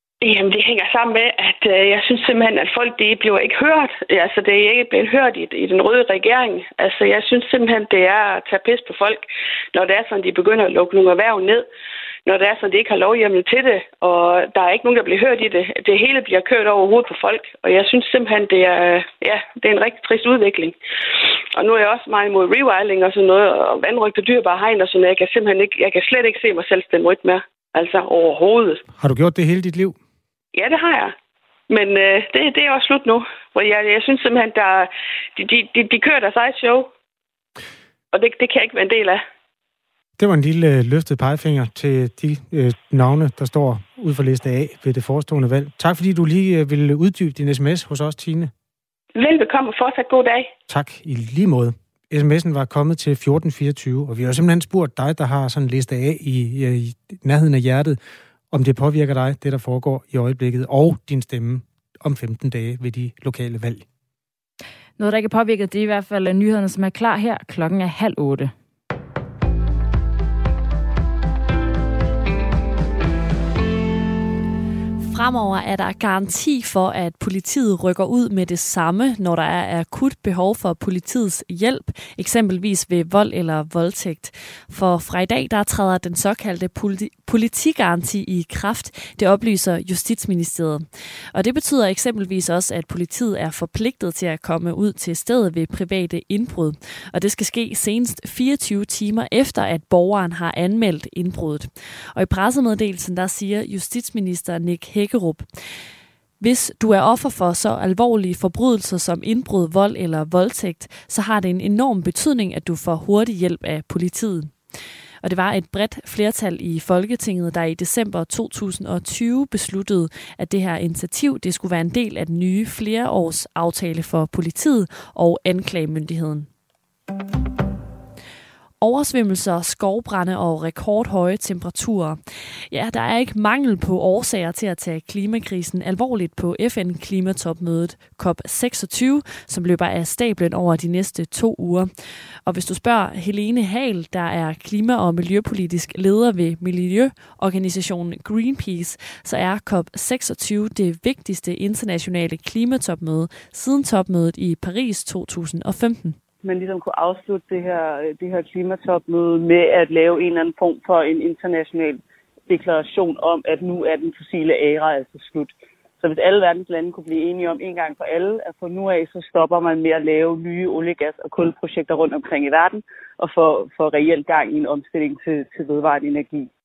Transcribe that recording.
Jamen, det hænger sammen med, at øh, jeg synes simpelthen, at folk de bliver ikke hørt. Altså, det er ikke blevet hørt i, i den røde regering. Altså, jeg synes simpelthen, det er at tage pis på folk, når det er sådan, de begynder at lukke nogle erhverv ned. Når det er sådan, de ikke har lovhjemmel til det, og der er ikke nogen, der bliver hørt i det. Det hele bliver kørt over hovedet på folk, og jeg synes simpelthen, det er, ja, det er en rigtig trist udvikling. Og nu er jeg også meget imod rewilding og sådan noget, og vandrygt og dyrbare hegn og sådan noget. Jeg kan simpelthen ikke, jeg kan slet ikke se mig selv stemme rødt mere. Altså overhovedet. Har du gjort det hele dit liv? Ja, det har jeg. Men øh, det, det er også slut nu. For jeg, jeg synes simpelthen, der, de, de, de, kører deres eget show. Og det, det kan jeg ikke være en del af. Det var en lille øh, løftet pegefinger til de øh, navne, der står ud for liste A ved det forestående valg. Tak fordi du lige øh, ville uddybe din sms hos os, Tine. Velbekomme og fortsat god dag. Tak i lige måde. SMS'en var kommet til 1424, og vi har simpelthen spurgt dig, der har sådan en liste A i, i nærheden af hjertet, om det påvirker dig, det der foregår i øjeblikket, og din stemme om 15 dage ved de lokale valg. Noget, der ikke er påvirket, det er i hvert fald nyhederne, som er klar her. Klokken er halv otte. Fremover er der garanti for, at politiet rykker ud med det samme, når der er akut behov for politiets hjælp, eksempelvis ved vold eller voldtægt. For fra i dag, der træder den såkaldte politi- politigaranti i kraft, det oplyser Justitsministeriet. Og det betyder eksempelvis også, at politiet er forpligtet til at komme ud til stedet ved private indbrud. Og det skal ske senest 24 timer efter, at borgeren har anmeldt indbruddet. Og i pressemeddelelsen, der siger justitsminister Nick Hækkerup, hvis du er offer for så alvorlige forbrydelser som indbrud, vold eller voldtægt, så har det en enorm betydning, at du får hurtig hjælp af politiet. Og det var et bredt flertal i Folketinget, der i december 2020 besluttede, at det her initiativ det skulle være en del af den nye flereårs aftale for politiet og anklagemyndigheden. Oversvømmelser, skovbrænde og rekordhøje temperaturer. Ja, der er ikke mangel på årsager til at tage klimakrisen alvorligt på FN-klimatopmødet COP26, som løber af stablen over de næste to uger. Og hvis du spørger Helene Hal, der er klima- og miljøpolitisk leder ved miljøorganisationen Greenpeace, så er COP26 det vigtigste internationale klimatopmøde siden topmødet i Paris 2015 man ligesom kunne afslutte det her, øh, det her klimatopmøde med at lave en eller anden form for en international deklaration om, at nu er den fossile æra altså slut. Så hvis alle verdens lande kunne blive enige om en gang for alle, at fra nu af så stopper man med at lave nye olie, gas og kulprojekter rundt omkring i verden, og få, få reelt gang i en omstilling til, til vedvarende energi.